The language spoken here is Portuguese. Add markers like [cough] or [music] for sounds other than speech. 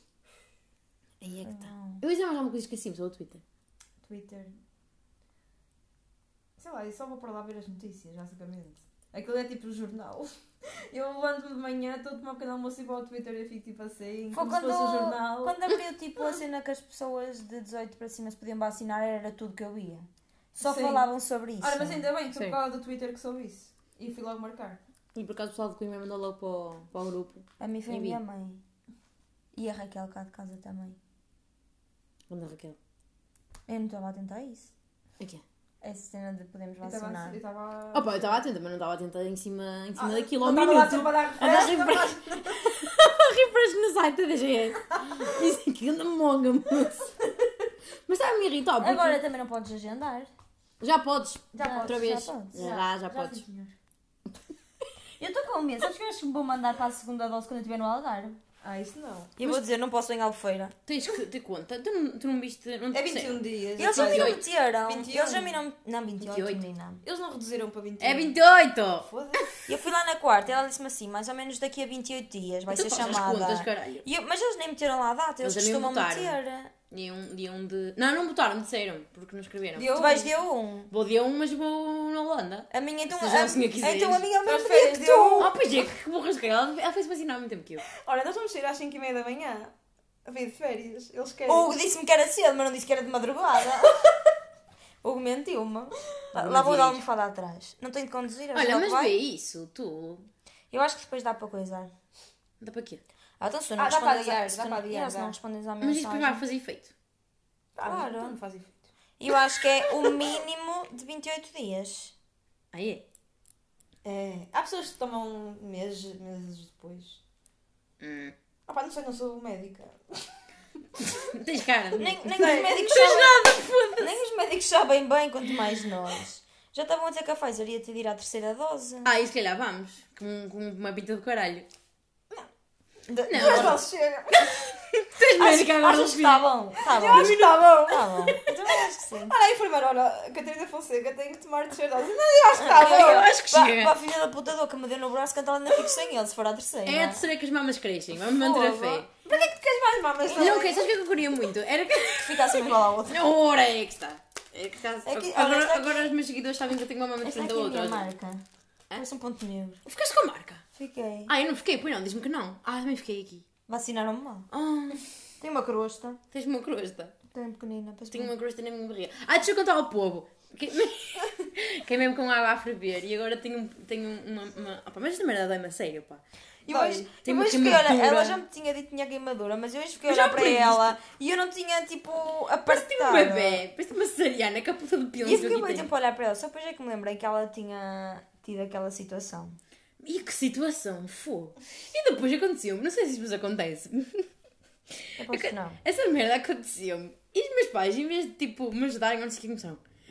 Aí é que está. Ah. Eu ia dizer mais alguma coisa que esqueci-me sobre o Twitter. Twitter. Sei lá, eu só vou para lá ver as notícias, basicamente. Aquilo é tipo jornal. [laughs] Eu levanto-me de manhã, estou a tomar um pequeno almoço e vou ao Twitter e eu fico tipo assim, Foi como se quando, fosse um jornal. quando abriu tipo a cena que as pessoas de 18 para cima se podiam vacinar, era tudo que eu via. Só Sim. falavam sobre isso. Ora, mas ainda bem que foi Sim. por causa do Twitter que soube isso. E fui logo marcar. E por acaso o pessoal de Coimbra mandou logo para o, para o grupo. A mim foi E a vi. minha mãe. E a Raquel cá de casa também. Manda é, Raquel. Eu não estava atenta a isso. Aqui. Essa cena de podemos Eu estava vacinar. assim, eu estava- Opa, eu estava atenta, mas não estava atenta em cima, em cima Ah, daquilo eu ao estava minuto. lá sempre a dar Andas refresh, sempre- estava lá- refresh no site da DGS. [laughs] Dizem é que anda monga, moço. Mas está a me irritar, porque Agora também não podes agendar. já podes. Já podes, Outra já vez. podes. Ah, Já, já podes. sim, senhor. Eu estou com medo. Sabes que eu acho que me vou mandar para a segunda dose quando eu estiver no Algarve? Ah, isso não. Eu vou dizer, não posso em Albufeira. Tens que ter conta. Tu não, tu não viste. Não te É percebe. 21 dias. Eles já me não 28. meteram. 21. Eles já me não... Não, 28, 28. menina. Eles não reduziram para 21. É 28! Foda-se. Eu fui lá na quarta e ela disse-me assim, mais ou menos daqui a 28 dias vai Então ser faz as chamada. contas, caralho. E eu- mas eles nem meteram lá a data, eles, Eles a mim costumam botaram. meter. Dia 1 um, dia um de. Não, não botaram, disseram, porque não escreveram. Tu vais dia 1. Vou dia 1, um, mas vou na Holanda. A minha então. Se já a- o senhor quiser. Então a minha é o mesmo Transferem dia que dia tu. um. Oh, pois é, que- que burras que ela, ela fez assim, vacinar ao mesmo tempo que eu. Ora, nós vamos sair às 5h30 da manhã. A vir de férias. Eles querem. O [laughs] Hugo disse-me que era cedo, mas não disse que era de madrugada. [laughs] o Hugo mentiu-me. Lá, lá vou diz. dar uma fada atrás. Não tenho de conduzir, Olha, já mas vai. vê isso, tu. Eu acho que depois dá para coisar. Dá para quê? Ah, então se tu não Ah, dá para respondes a- adiar, se dá tu- para adiar, yeah, se não dá. respondes à Mas isso depois vai mensagem. fazer efeito. Ah, mas claro. Não faz efeito. Eu acho que é o mínimo de 28 dias. Ah, Aí é. É. Há pessoas que tomam meses, meses depois. Hum. Ah, pá, não sei, não sou [laughs] médica. [laughs] Tens cara. Nem, nem os Não médicos sabem. Nem os médicos sabem bem, quanto mais nós. Já estavam a dizer que a Pfizer ia te ir à terceira dose. Ah, e se calhar vamos. Com, com uma pinta do caralho. De- Mas Não, não [laughs] chega. tens médica agora Achas não que está bom? Está Eu acho Tá bom. que está bom. Está bom. Então eu acho que sim. Olha a enfermeira, olha, a Catarina Fonseca tem que tomar terceira dose. Não, eu acho que está Eu- bom. Ah, eu acho que Pa- chega. Para a filha da puta dor que me deu no braço, que então ainda fico sem ele, se for à terceira. É a terceira que as mamas crescem. Vamos manter a fé. Para que é que tu queres mais mamas? Não, ok, sabes o que é que eu queria muito? Era que. [laughs] Ficasse assim igual à outra. Não, ora é que está. É que está. que- olha, agora, esta aqui- agora os meus seguidores sabem que eu tenho uma mama Esta diferente aqui da é outra. a minha olha. marca. Parece um ponto negro. Ficaste com a marca? Fiquei. Ah, eu não fiquei, pois não, diz-me que não. Ah, também fiquei aqui. Vacinaram-me mal. Ah, Tenho uma crosta. tens uma crosta. Tenho pequenina. parece um Tenho bem. uma crosta na minha barriga. Ah, deixa eu contar ao povo. Que- [laughs] Queimei-me com água a ferver e agora tenho, tenho uma. uma... Ah, pá, mas esta merda dói-me a sério, pá. E Vai, hoje, tem eu uma hoje fiquei a olhar- queimadura. ela já me tinha dito que tinha queimadura, mas eu hoje fiquei a Eu já olhar para previste. ela e eu não tinha tipo Parece tipo um apartado. bebê, um parece uma cesariana com a puta de E eu pilões que fiquei eu muito aqui tempo a olhar para ela, só depois é que me lembrei que ela tinha tido aquela situação. tenho. E que situação, fogo. E depois aconteceu-me, não sei se isso vos acontece. É Eu posso que não. Essa merda aconteceu-me. E os meus pais, em vez de tipo me ajudarem, eu não sei o que me são.